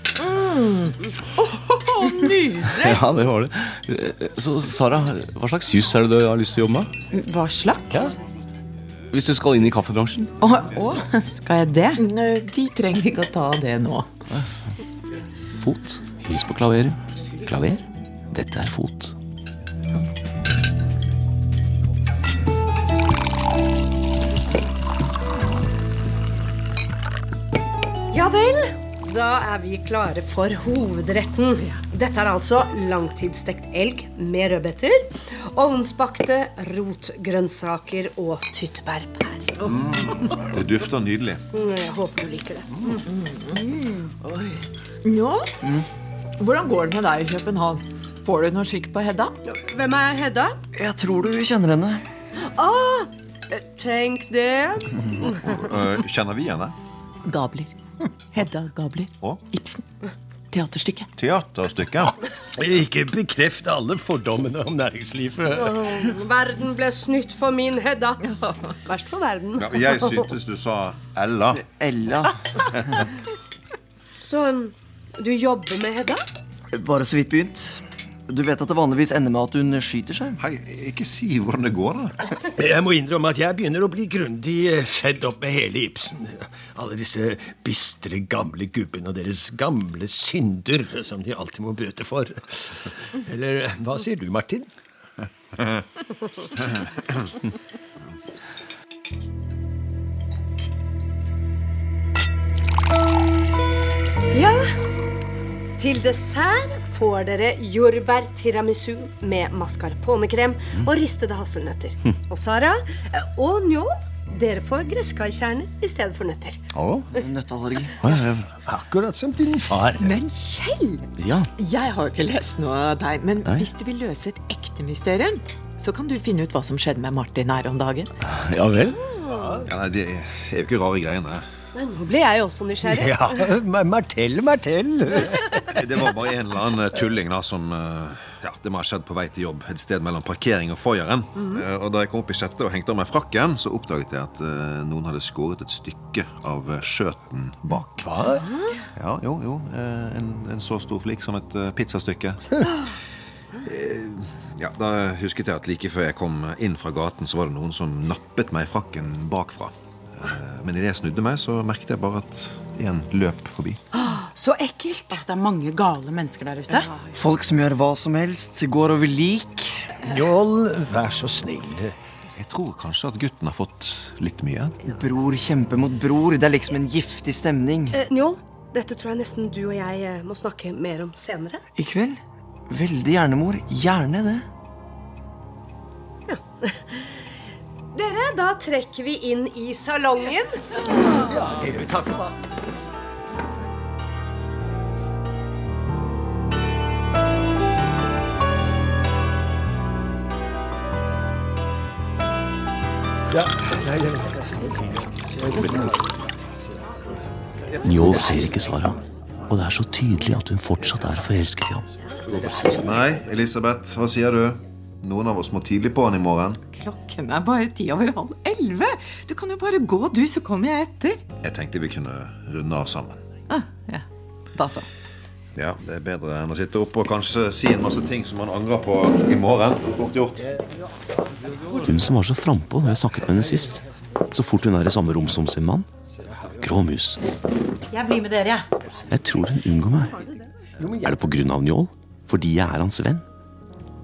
Åh, nydelig! Ja, det var det. Så Sara, hva slags juss er det du har lyst til å jobbe med? Hva slags? Hvis du skal inn i kaffebransjen? Å, å, skal jeg det? Vi trenger ikke å ta det nå. Fot. Hils på klaveret. Klaver. Dette er fot. Ja vel. Da er vi klare for hovedretten. Dette er altså langtidsstekt elg med rødbeter, ovnsbakte rotgrønnsaker og tyttebærpær. Mm. Det dufter nydelig. Jeg håper du liker det. Mm, Oi. Ja, hvordan går det med deg i København? Får du noe skikk på Hedda? Hvem er Hedda? Jeg tror du kjenner henne. Å, Ah, tenk det. Eh, Kjenner vi henne? Gabler. Hedda Gabler. Ibsen. Teaterstykket. Teaterstykket? Ikke bekreft alle fordommene om næringslivet. Åh, Verden ble snytt for min Hedda. Verst for verden. Ja, jeg syntes du sa Ella. Ella. Så um, du jobber med Hedda? Bare så vidt begynt. Du vet at det vanligvis ender med at hun skyter seg? Hei, ikke si hvordan det går, da. Jeg må innrømme at jeg begynner å bli grundig eh, fedd opp med hele Ibsen. Alle disse bistre, gamle gubbene og deres gamle synder som de alltid må bøte for. Eller eh, hva sier du, Martin? Ja. Til dessert får dere jordbær tiramisu med mascarponekrem og ristede hasselnøtter. Og Sara eh, og Njål, dere får gresskarkjerner i stedet for nøtter. Nøtteallergi. Akkurat som din far. Men Kjell, Ja. jeg har jo ikke lest noe av deg. Men Nei. hvis du vil løse et ekte mysterium, så kan du finne ut hva som skjedde med Martin her om dagen. Ja vel? Ja, nei, det er jo ikke rare greiene. Nei, nå ble jeg også nysgjerrig. Ja, Martell, Martell. Det var bare en eller annen tulling da, som eh, ja, Det må ha skjedd på vei til jobb et sted mellom parkering og foyeren. Mhm. Eh, Og Da jeg kom opp i sjette og hengte av meg frakken, så oppdaget jeg at eh, noen hadde skåret et stykke av eh, skjøten bak. Hva? Ja, jo, jo. eh, En, en så stor flik som et eh, pizzastykke. Eh, Ja, Da husket jeg at like før jeg kom inn fra gaten, så var det noen som nappet meg i frakken bakfra. Eh, Men idet jeg snudde meg, så merket jeg bare at en løp forbi. Så ekkelt. Ah, det er mange gale mennesker der ute. Folk som gjør hva som helst, går over lik. Njål, vær så snill. Jeg tror kanskje at gutten har fått litt mye. Bror kjemper mot bror. Det er liksom en giftig stemning. Eh, Njål, dette tror jeg nesten du og jeg eh, må snakke mer om senere. I kveld? Veldig gjerne, mor. Gjerne det. Dere, da trekker vi inn i salongen. Ja, det gjør vi. Takk for maten. Ja, nei, jeg vet ikke. Njål ser ikke Sara, og det er så tydelig at hun fortsatt er forelsket i ham. Nei, Elisabeth, hva sier du? Noen av oss må tidlig på han i morgen. Klokken er bare ti over halv elleve. Du kan jo bare gå, du, så kommer jeg etter. Jeg tenkte vi kunne runde av sammen. Ah, ja. Da så. Ja, Det er bedre enn å sitte oppe og kanskje si en masse ting som man angrer på i morgen. Fort gjort. Hun som var så frampå da jeg snakket med henne sist. Så fort hun er i samme rom som sin mann. Grå mus. Jeg blir med dere, jeg. Jeg tror hun unngår meg. Er det på grunn av Njål? Fordi jeg er hans venn?